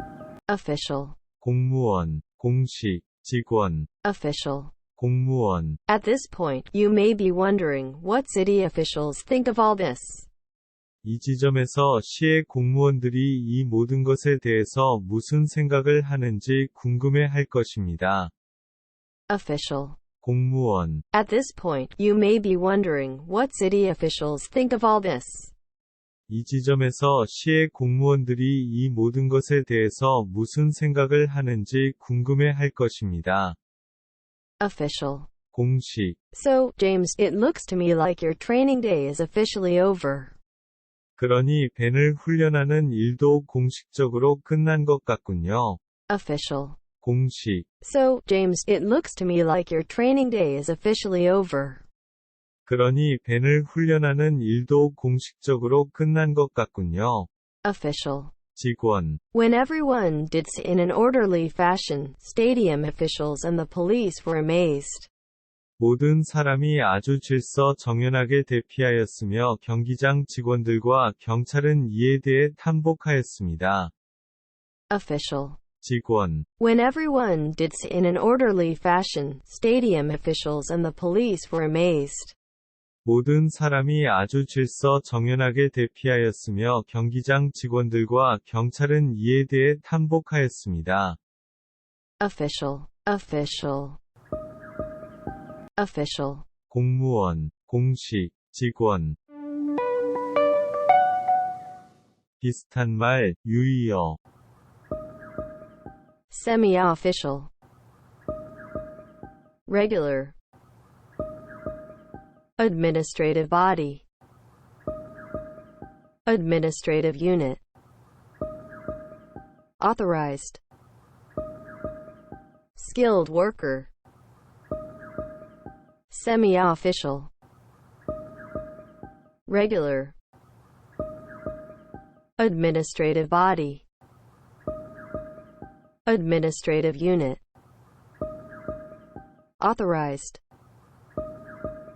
official, 공무원, 공식, 직원, official. 공무원. At this point, you may be wondering what city officials think of all this. 이 지점에서 시의 공무원들이 이 모든 것에 대해서 무슨 생각을 하는지 궁금해 할 것입니다. Official. 공무원. At this point, you may be wondering what city officials think of all this. 이 지점에서 시의 공무원들이 이 모든 것에 대해서 무슨 생각을 하는지 궁금해 할 것입니다. Official. 공식. So, James, it looks to me like your training day is officially over. 그러니 벤을 훈련하는 일도 공식적으로 끝난 것 같군요. Official. 공식. So, James, it looks to me like your training day is officially over. 그러니 벤을 훈련하는 일도 공식적으로 끝난 것 같군요. Official. 직원. When everyone did so in an orderly fashion, stadium officials and the police were amazed. 모든 사람이 아주 질서 정연하게 대피하였으며 경기장 직원들과 경찰은 이에 대해 탐복하였습니다. Official. 직원. When everyone did so in an orderly fashion, stadium officials and the police were amazed. 모든 사람이 아주 질서 정연하게 대피하였으며 경기장 직원들과 경찰은 이에 대해 탐복하였습니다. Official. Official. Official. 공무원, 공식, 직원. 비슷한 말, 유의어. Semi-official. Regular. Administrative body. Administrative unit. Authorized. Skilled worker. Semi-official. Regular. Administrative body. Administrative unit. Authorized.